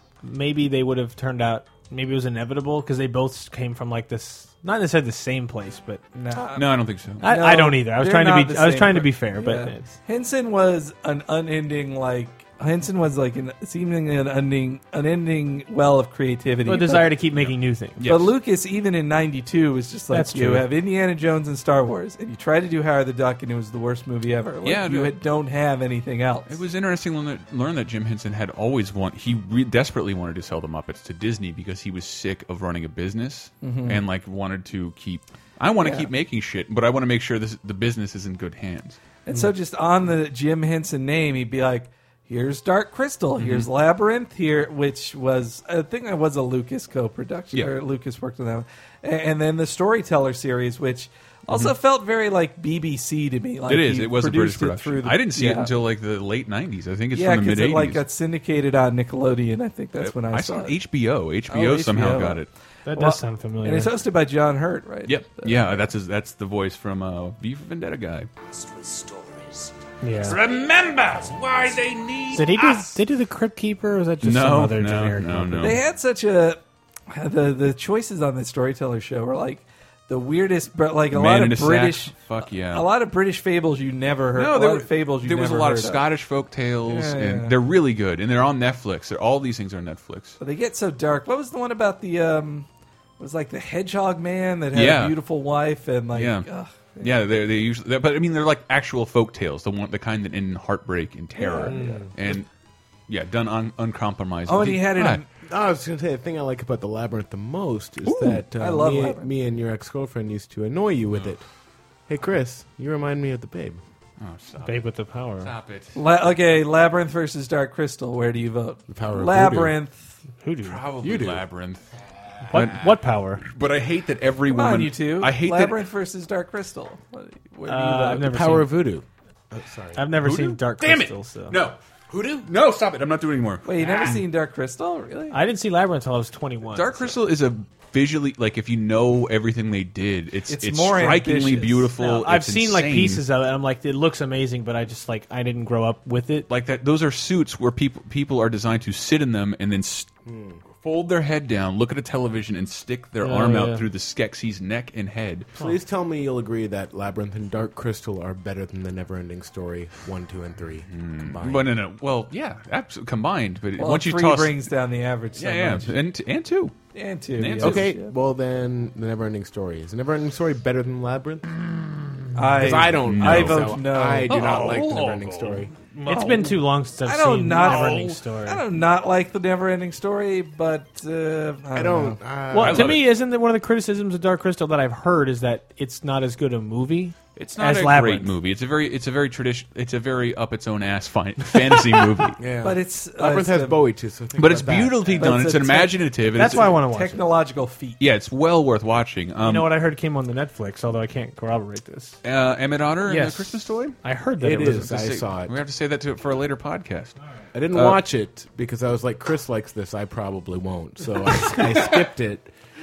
maybe they would have turned out. Maybe it was inevitable because they both came from like this, not necessarily the same place, but no, I don't think so. I, No, I don't either. I was they're trying to not be the I was same trying to per- be fair, but Yeah. it's, Henson was an unending like Henson was like an seemingly an unending unending well of creativity. a but- desire to keep making new things. But Lucas, even in '92, was just like That's you true. have Indiana Jones and Star Wars, and you try to do Howard the Duck, and it was the worst movie ever. Like, Yeah, you no. had- don't have anything else. It was interesting to learn- learn that Jim Henson had always want he re desperately wanted to sell the Muppets to Disney because he was sick of running a business Mm-hmm. and like wanted to keep. I want to keep making shit, but I want to make sure this the business is in good hands. and so, just on the Jim Henson name, he'd be like, "Here's Dark Crystal, Mm-hmm. here's Labyrinth, here," which was I think that was a Lucas co-production, Yeah. or Lucas worked on that, one. A- and, then the Storyteller series, which also felt very like BBC to me. Like Mm-hmm. it is. he It was a British produced production. through the- I didn't see it Yeah. until like the late '90s. I think it's yeah, from the mid because '80s. it like got syndicated on Nickelodeon. I think that's when I, I saw it saw it. on HBO. HBO Oh, somehow HBO. got it. That Well, does sound familiar. And it's hosted by John Hurt, right? Yep. Yeah, that's his, that's the voice from uh, V for Vendetta guy. Past with stories. yeah. Remember why they need Did he do? They do the Crypt Keeper? Or was that just some No, other no, generic? no, movie? no. They had such a the the choices on the storyteller show were like the weirdest, but like a Man lot in a of sack. British, Fuck yeah. a lot of British fables you never heard. No, a there lot were of fables you There was a never lot of heard Scottish folk tales, Yeah, and yeah. they're really good. And they're on Netflix. They're, all these things are on Netflix. But they get so dark. What was the one about the um? It was like the hedgehog man that had Yeah. a beautiful wife and like Yeah. ugh. Yeah, they they usually, they're, but I mean, they're like actual folk tales. The one, the kind that end in heartbreak and terror, and yeah, done un, uncompromising. Oh, and he had it. Right. in- I was going to say the thing I like about the labyrinth the most is Ooh, that uh, I love me, Labyrinth. me and your ex girlfriend used to annoy you with it. Hey Chris, you remind me of the babe. Oh, stop, Babe with the power. stop it. La- okay, Labyrinth versus Dark Crystal. Where do you vote? The power of Labyrinth. Who do? Probably labyrinth. What, what power? But I hate that every Come woman. on, you two. I hate Labyrinth versus Dark Crystal. What- Where do you Uh, vote? I've never Power seen. of voodoo. I've never Voodoo? seen Dark Damn Crystal. it! So. that. No, hoodoo. No, stop it. I'm not doing it anymore. Ah. Wait, you never seen Dark Crystal? Really? I didn't see Labyrinth until I was 21. Dark Crystal is a visually like if you know everything they did, it's it's, It's more strikingly ambitious. beautiful. No, I've it's seen like insane. pieces of it. and I'm like, it looks amazing, but I just like I didn't grow up with it. like that. Those are suits where people people are designed to sit in them and then st fold their head down, look at a television, and stick their arm yeah. out through the Skeksis' neck and head. Please tell me you'll agree that Labyrinth and Dark Crystal are better than the Neverending Story one, two, and three combined. But no, no. Well, yeah, abs combined. But Well, once you three toss, brings down the average. So yeah, much. yeah, and and two. and two. And yes. two. okay, well then, the Neverending Story is the Neverending Story better than Labyrinth? I, I don't. I know, vote so no. I do not Oh, like the Neverending oh. Story. It's been too long since I've I don't seen not. Neverending Story. I don't not like the never ending story, but uh, I, I don't. don't. know. Uh, well, to love me, is isn't that one of the criticisms of Dark Crystal that I've heard is that it's not as good a movie. It's not as a Labyrinth. great movie. It's a very it's a very tradition. It's a very up its own ass fi- fantasy movie. yeah. But it's uh, Labyrinth has a Bowie too, so think But about it's that. beautifully done. That's It's a an tech- imaginative. and That's it's- why I want to watch it. technological feat. Yeah, it's well worth watching. Um, You know what I heard came on the Netflix, although I can't corroborate this. uh, Emmett Otter and Yes. the Christmas Toy. I heard that It it, was is. I Say- saw it. We have to say that to for a later podcast. I didn't watch it because I was like, Chris likes this. I probably won't. So I, I skipped it.